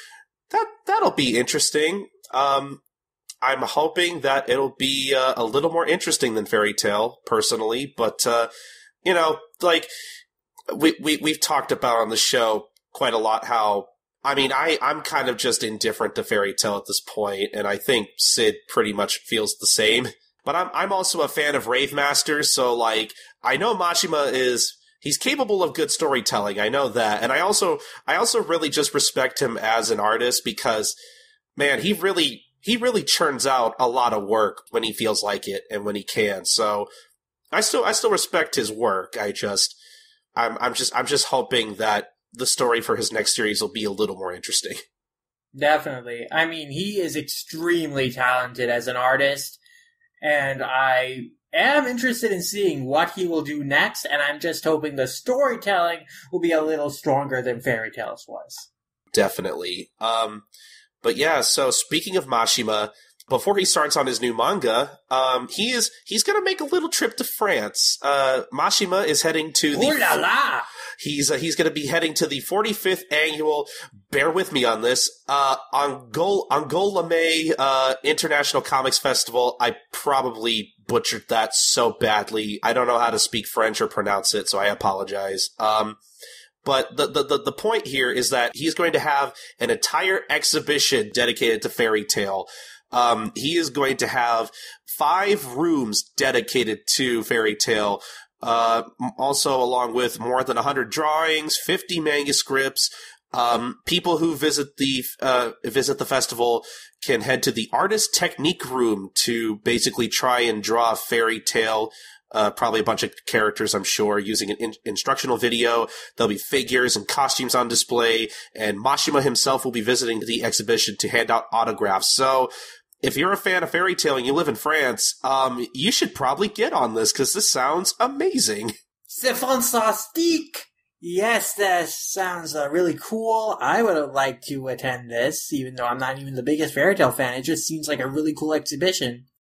that that'll be interesting. Um, I'm hoping that it'll be uh, a little more interesting than Fairy Tail, personally. But uh, you know, like we we we've talked about on the show quite a lot how I mean, I, I'm kind of just indifferent to Fairy Tail at this point, and I think Sid pretty much feels the same. But I'm, I'm also a fan of Rave Masters, so like, I know Mashima is, he's capable of good storytelling, I know that. And I also, I also really just respect him as an artist because, man, he really, he really churns out a lot of work when he feels like it and when he can. So, I still, I still respect his work. I just, I'm, I'm just, I'm just hoping that the story for his next series will be a little more interesting. Definitely. I mean, he is extremely talented as an artist, and I am interested in seeing what he will do next, and I'm just hoping the storytelling will be a little stronger than Fairy Tail's was. Definitely. Um, but yeah, so speaking of Mashima, before he starts on his new manga, um, he is he's gonna make a little trip to France. Uh, Mashima is heading to the Ooh la la! He's uh, he's going to be heading to the 45th annual. Bear with me on this. Uh, Angol- Angoulême uh, International Comics Festival. I probably butchered that so badly. I don't know how to speak French or pronounce it, so I apologize. Um, but the, the, the, point here is that he's going to have an entire exhibition dedicated to Fairy Tail. Um, he is going to have five rooms dedicated to Fairy Tail. uh, also, along with more than 100 drawings, 50 manuscripts. Um, people who visit the uh, visit the festival can head to the artist technique room to basically try and draw a Fairy Tail. Uh, probably a bunch of characters, I'm sure, using an in- instructional video. There'll be figures and costumes on display, and Mashima himself will be visiting the exhibition to hand out autographs. So if you're a fan of Fairy Tail and you live in France, um, you should probably get on this because this sounds amazing. C'est fantastique! Yes, that sounds uh, really cool. I would like to attend this, even though I'm not even the biggest Fairy Tail fan. It just seems like a really cool exhibition.